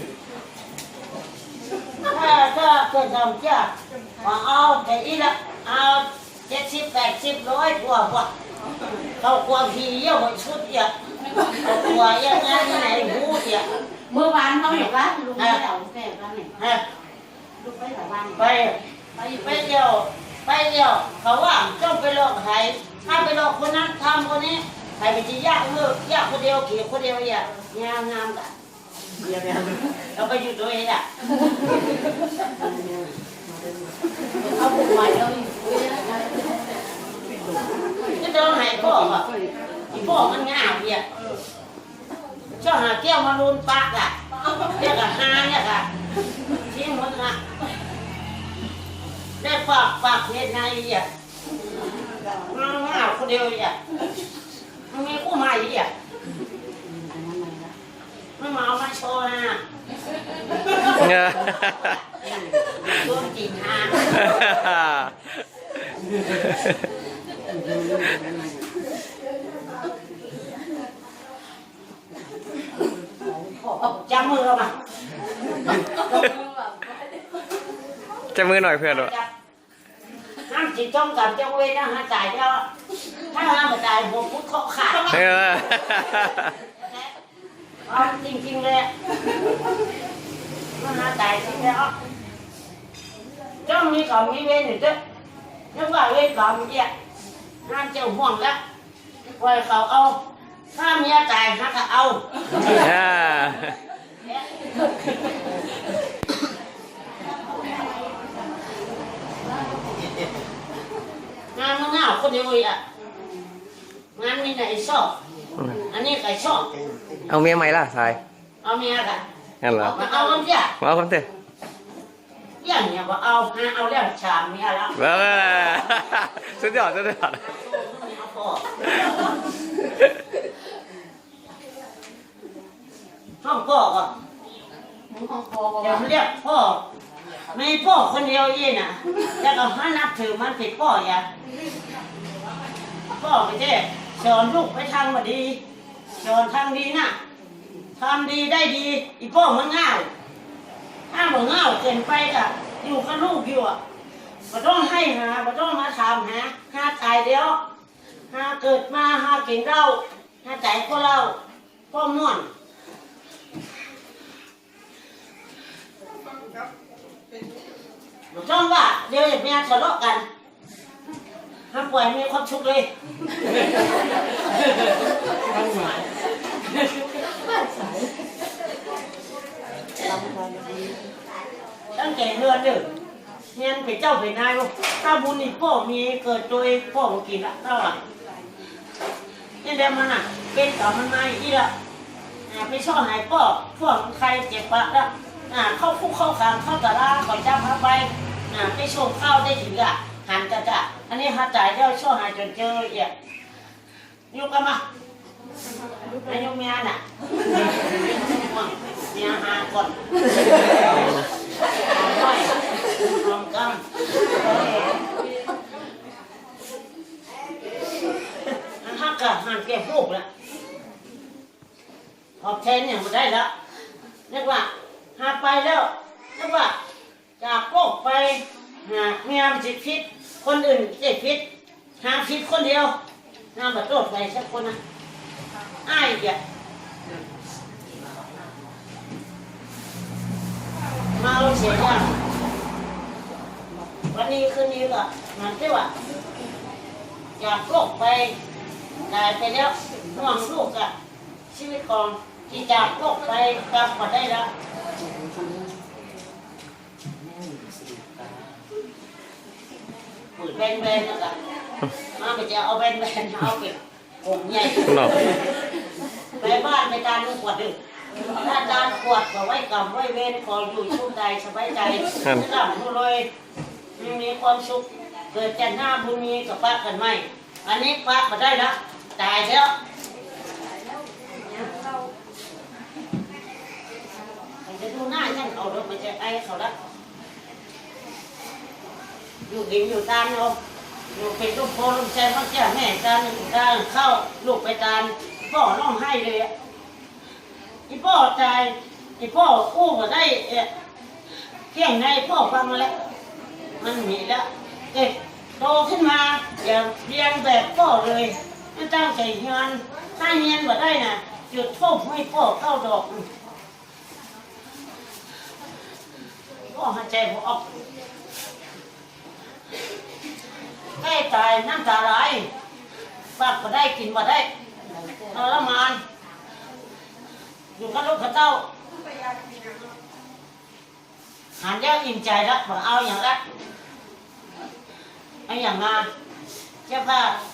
าถ้าเกิดทำจ้าว่าเอาแต่อีละเอาเจ็ดสิบแปดสิบร้อยกว่าว่ะเขากลัวผีเยอะกว่าชุดเยอะเขากลัวยอะงานที่ไหนหูเยอะเมื่อวานเขาเห็นว่าลุงไม่เอาแม่บ้านเนี่ยฮะลุงไปหลายวันไปไปอยู่ไปเดียวไปเดียวเขาว่าต้องไปหลอกใครถ้าไปหลอกคนนั้นทำคนนี้ใครไปจะยากเลิกยากคนเดียวเขียคนเดียวอย่างามงามกัน เดี๋ยวเดี๋ยวเราไปอยู่ตัวเองอะเอาผูกไว้แล้วก็ต้องให้พ่ออะอีพ่อมันงามเนี่ยชอบหาแก้วมาลูนปากอะเรียกับฮาเนี่ยค่ะทิ้งหมดนะได้ปากปากเฮ็ดไงอะงามงามคนเดียวอะมันมีกู้ใหม่อะ ไม่มาเอามาโชว์นะงานดูจีนหาจับมือเรามาจะมือหน่อยเพื่อนวะจับห้ามจิตจ้องกับเจ้าเว้ยนะฮะจ่ายเจ้าถ้าห้ามจ่ายหัวพุทธเขาขาด เออเอาจริงๆเลยมันหาจ่ายจริงแล้วจ้องมีก่อนมีเว้นอยู่ด้วยนึกว่าเว้นก่อนมีเอี่ยห้ามเจ้าห่วงแล้วปล่อยเขาเอาถ้าเมียจ่ายฮะก็เอาอ่างานมันง่ายคนเดียวอะงานมีไหนชอบอันนี้ใครชอบ เอาเมียใหม่ล่ะทรายเอาเมียกันงั้นเหรอมาเอากันจ้ะมาเอาคำเถอะอย่างเนี้ยว่าเอาหาเอาแล้วชามเมียแล้วเออสุดยอดสุดยอดเอาพ่อห้องพ่อก่อนห้องคอเดี๋ยวเรียกพ่อไม่พ่อคนเดียวยี่น่ะแล้วก็ห้านับถือมันผิดพ่ออย่าพ่อไปเจ้สอนลูกไปทางว่าดี สอนทางดีนะทำดีได้ดี อีพ่อมันง่ายถ้ามันง่ายเกินไปก็อยู่กับลูกอยู่อะก็ต้องให้หาก็ต้องมาถามหาหาตายเดียวหาเกิดมาหากินเหล้าหาใจก็เหล้าก็ม่วนหนูจ้องว่าเดี๋ยวเมียทะเลาะกัน ห้าปล่อยมีความชุกเลยตั้งใจเรือนเด้อเนียนเป็นเจ้าเป็นนายบ่ถ้าบุญนี่พ่อมีเกิดตัวเองพ่อกินละเท่าไหร่นี่เดี๋ยวมันอะ เป็นต่อมันมาอีกละอ่าไปช่อหายพ่อพวกใครเจ็บปะละอ่าเข้าคุกเข้าขังเข้าตาราขอจับพาไปอ่าไปชมข้าวได้ถึงอะหันจะจะ อันนี้หาจ่ายเจ้าช่อหายจนเจอเอียยกกันมาไอ้ยกเมียน่ะเมียหาก่อนเอาไว้รวมกันอันฮักกะหันแก่พวกแล้วตอบแทนอย่างไม่ได้แล้วนึกว่าหาไปแล้วนึกว่าจากโลกไปหาเมียมันจิตพิษ คนอื่นเจิตพิษหาพิษคนเดียวน้ามาโทษใครสักคนนะอ้ายเดียเมาเสียยังวันนี้คืนนี้ก็มันที่ว่าจากโลกไปตายไปแล้วห่วงลูกอะชีวิตของที่จากโลกไปกลับมาได้แล้ว ปุ๋ยแบนๆนะจ๊ะมาไปจะเอาแบนๆเอาเก็บผมใหญ่เนาะไปบ้านไปตามขวดดึกถ้าตามขวดก็ไว้กำไว้เว้นขออยู่ชุ่มใจสบายใจที่หลังผู้รวยมีความสุขเกิดจากหน้าบุญมีกับป้ากันไหมอันนี้ป้าก็ได้แล้วตายแล้วจะดูหน้ายังเอารถไปจะไอ้เขาละ อยู่กินอยู่ตามเราอยู่เป็นลูกพ่อลูกชายพ่อเจ้าแม่ตามอยู่ตามเข้าลูกไปตามพ่อร้องไห้เลยอะอีพ่อตายอีพ่ออู้มาได้เออเที่ยงในพ่อฟังแล้วมันมีแล้วเด็กโตขึ้นมาอย่าเรียนแบบพ่อเลยไม่ตั้งใจเรียนถ้าเรียนมาได้น่ะจุดทูบให้พ่อเข้าดอกพ่อหายใจบ่ออก ใกล้ตายน้ำตาไหลปากก็ได้กินมาได้ทรมานอยู่กับลูกกับเต้าหันยากอิ่มใจแล้วบอกเอาอย่างละเอาอย่างมาเจ้าผ้า